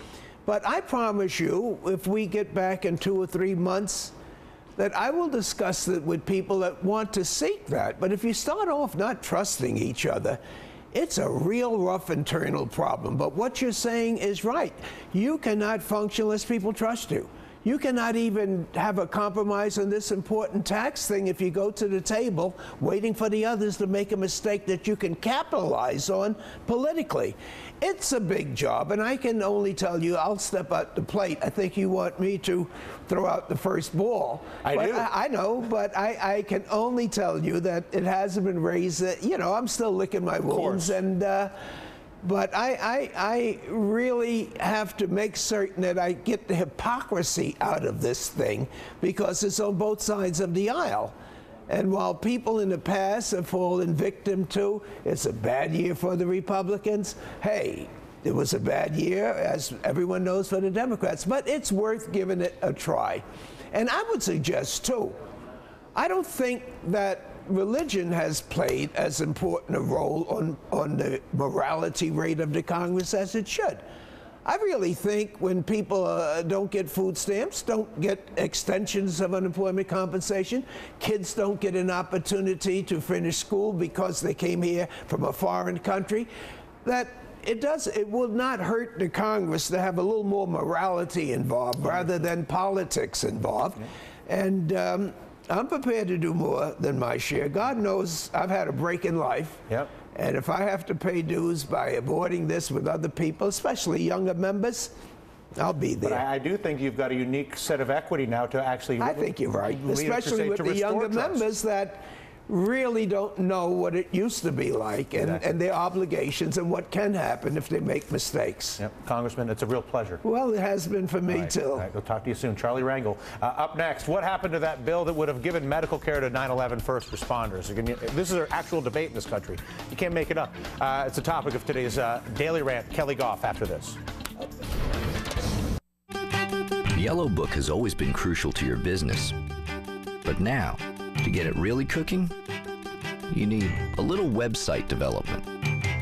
But I promise you, if we get back in two or three months, that I will discuss it with people that want to seek that. But if you start off not trusting each other, it's a real rough internal problem. But what you're saying is right. You cannot function unless people trust you. You cannot even have a compromise on this important tax thing if you go to the table waiting for the others to make a mistake that you can capitalize on politically. It's a big job, and I can only tell you I'll step out the plate. I think you want me to throw out the first ball. I but do. I, I know, but I, I, can only tell you that it hasn't been raised. Uh, you know, I'm still licking my wounds, and. Uh, but I, I, I really have to make certain that I get the hypocrisy out of this thing because it's on both sides of the aisle. And while people in the past have fallen victim to it's a bad year for the Republicans, hey, it was a bad year, as everyone knows, for the Democrats. But it's worth giving it a try. And I would suggest, too, I don't think that religion has played as important a role on, on the morality rate of the Congress as it should. I really think when people uh, don't get food stamps, don't get extensions of unemployment compensation, kids don't get an opportunity to finish school because they came here from a foreign country, that it does it will not hurt the Congress to have a little more morality involved rather than politics involved. And um, I'm prepared to do more than my share. God knows I've had a break in life. Yep. And if I have to pay dues by avoiding this with other people, especially younger members, I'll be there. But I, I do think you've got a unique set of equity now to actually. I think you're right, especially with the younger trust. members that really don't know what it used to be like and, exactly. and their obligations and what can happen if they make mistakes. Yep. Congressman, it's a real pleasure. Well, it has been for me, All right. too. All right. We'll talk to you soon. Charlie Rangel. Uh, up next, what happened to that bill that would have given medical care to 9 11 first responders? This is an actual debate in this country. You can't make it up. Uh, it's the topic of today's uh, Daily Rant. Keli Goff after this. Yellow Book has always been crucial to your business. But now, to get it really cooking, you need a little website development,